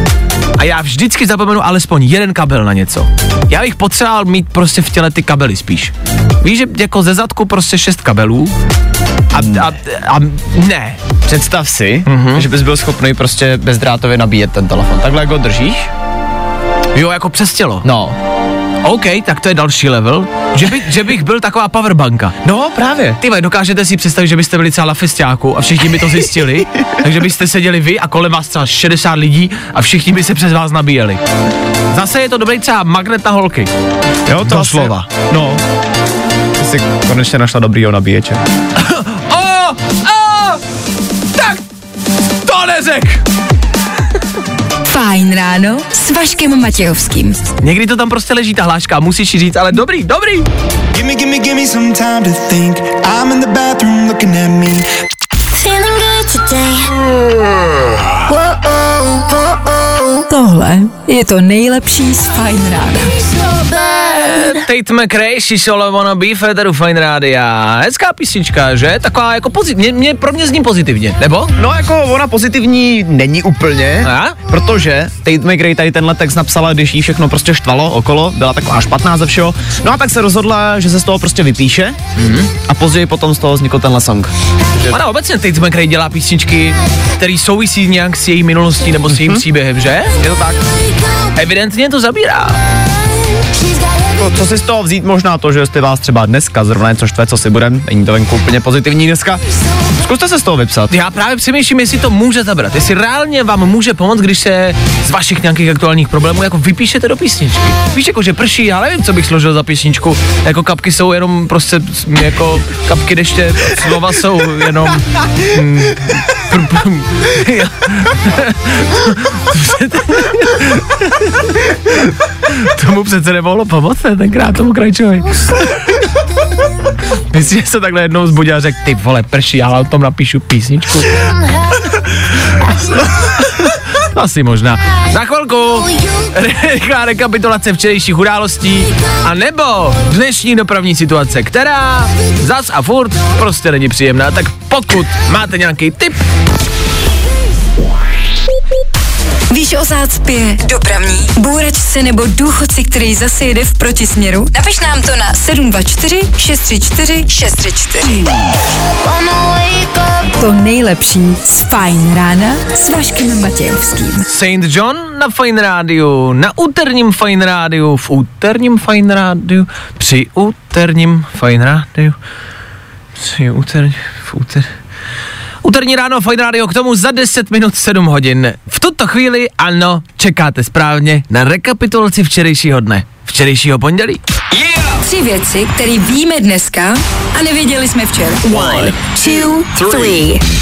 a já vždycky zapomenu alespoň jeden kabel na něco. Já bych potřeboval mít prostě v těle ty kabely spíš. Víš, že jako ze zadku prostě šest kabelů a, a, a ne. Představ si, Mhm. mm-hmm. že bys byl schopný prostě bezdrátově nabíjet ten telefon. Takhle jak ho držíš? Jo, jako přes tělo. No. OK, tak to je další level. Že, by, že bych byl taková powerbanka. No, právě. Ty dokážete si představit, že byste byli třeba na festiáku a všichni by to zjistili, takže byste seděli vy a kolem vás třeba 60 lidí a všichni by se přes vás nabíjeli. Zase je to dobrý třeba magnet na holky. Jo, to Doslova. Asi, no. Ty jsi konečně našla dobrýho nabíječe. O, o, tak to neřek. Fajn ráno s Vaškem Matějovským. Někdy to tam prostě leží ta hláška a musíš říct, ale dobrý, dobrý. Gimme, gimme, gimme some time to think. I'm in the bathroom looking at me. Feeling good today. To Tohle je to nejlepší z Fine Rána. Tate McRae, She's All I Wanna Be, Federu Fine Rádia. Hezká písnička, že? Taková jako pozitivně, mě, pro mě zní pozitivně, nebo? No jako ona pozitivní není úplně, A? protože Tate McRae tady tenhle text napsala, když jí všechno prostě štvalo okolo, byla taková špatná ze všeho, no a tak se rozhodla, že se z toho prostě vypíše mm-hmm. a později potom z toho vznikl tenhle song. Ona obecně Tate McRae dělá písničky, které souvisí nějak s její minulostí nebo s jejím Mhm. příběhem, že? Je to tak? Evidentně to zabírá. Jako, co si z toho vzít možná to, že jestli vás třeba dneska zrovna něco štve, co si budem, není to venku úplně pozitivní dneska, zkuste se z toho vypsat. Já právě přemýšlím, jestli to může zabrat, jestli reálně vám může pomoct, když se z vašich nějakých aktuálních problémů jako vypíšete do písničky. Víš, jako že prší, já nevím, co bych složil za písničku. Jako kapky jsou jenom prostě jako kapky deště, slova jsou jenom... Mm, pr- pr- Tomu přece nemohlo pomoct, ne, tenkrát tomu krajčovi. Myslím, že se takhle jednou zbudil a řekl, ty vole, prší, já o tom napíšu písničku. Asi možná. Za chvilku rychlá rekapitulace včerejších událostí a nebo dnešní dopravní situace, která zas a furt prostě není příjemná. Tak pokud máte nějaký tip, Víš o zácpě, dopravní, bůračce nebo důchodci, který zase jede v protisměru? Napiš nám to na 724 634 634. To nejlepší z Fajn rána s Vaškem Matějovským. St. John na Fine Rádiu, na úterním Fine Rádiu, v úterním Fine Rádiu, při úterním Fine Rádiu, při úterní, v úter... Úterní ráno Fine Radio k tomu za 10 minut 7 hodin. V tuto chvíli, ano, čekáte správně na rekapitulaci včerejšího dne. Včerejšího pondělí. Tři věci, které víme dneska a nevěděli jsme včera. One, two, three.